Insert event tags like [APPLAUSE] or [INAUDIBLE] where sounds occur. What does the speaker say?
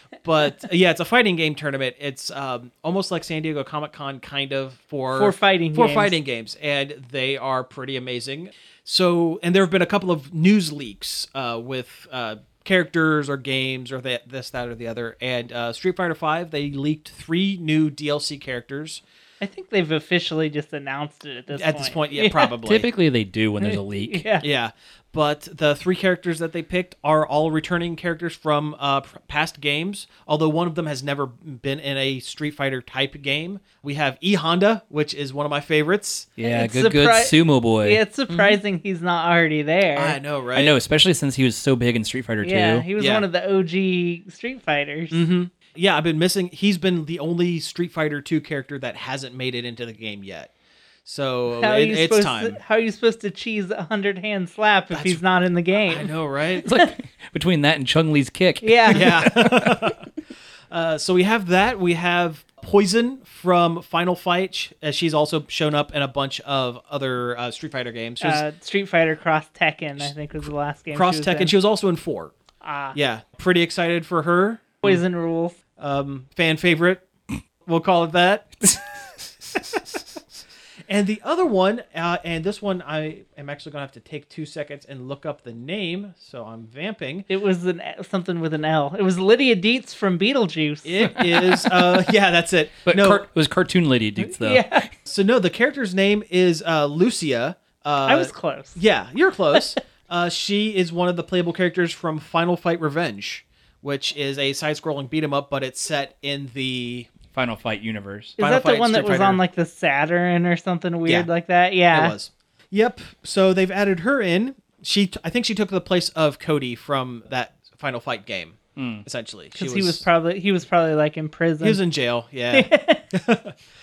but uh, yeah, it's a fighting game tournament. It's um, almost like San Diego Comic Con, kind of for For fighting for games. fighting games, and they are pretty amazing. So, and there have been a couple of news leaks uh, with. Uh, characters or games or that this that or the other and uh, street fighter 5 they leaked three new dlc characters I think they've officially just announced it at this at point. this point [LAUGHS] yeah, probably typically they do when there's a leak. Yeah. Yeah, but the three characters that they picked are all returning characters from uh, pr- past games. Although one of them has never been in a Street Fighter type game. We have E Honda, which is one of my favorites. Yeah, It's good, good surpri- sumo boy. Yeah, it's surprising he's not already there. Mm-hmm. I know, right? I know, especially since he was so big in Street Fighter Yeah, 2. he was Yeah. Mm-hmm. one of the OG Street Fighters. Yeah, I've been missing. He's been the only Street Fighter Two character that hasn't made it into the game yet. So How, are it- you it's supposed time. [LAUGHS] To, how are you supposed to cheese a hundred hand slap if he's not in the game? I know, right? It's like between that and Chung Li's [LAUGHS] kick. Yeah. yeah. [LAUGHS] uh, so we have that. We have Poison from Final Fight. Sh- uh, She's also shown up in a bunch of other uh, Street Fighter games. She was Uh, Street Fighter Cross Tekken, I think, was the last game. cross she was Tekken. in. She was also in four. Ah. Yeah, pretty excited for her. Poison Rules. Um, fan favorite, we'll call it that. [LAUGHS] and the other one, uh, and this one, I am actually gonna have to take two seconds and look up the name. So I'm vamping. It was an something with an L. It was Lydia Dietz from Beetlejuice. It is, uh, [LAUGHS] yeah, that's it. But no, car- it was Cartoon Lady Dukes, [LAUGHS] though. yeah, so no, the character's name is uh, Lucia. Uh, I was close. Yeah, you're close. [LAUGHS] uh, she is one of the playable characters from Final Fight Revenge, which is a side-scrolling beat 'em up, but it's set in the Final Fight Universe. Is Final that the Fight, one that Street was Fighter. on like the Saturn or something weird Yeah. like that? Yeah, It was. Yep. So they've added her in. She, I think she took the place of Cody from that Final Fight game. Essentially, she because Hmm. he was probably he was probably like in prison. he was in jail. Yeah. [LAUGHS]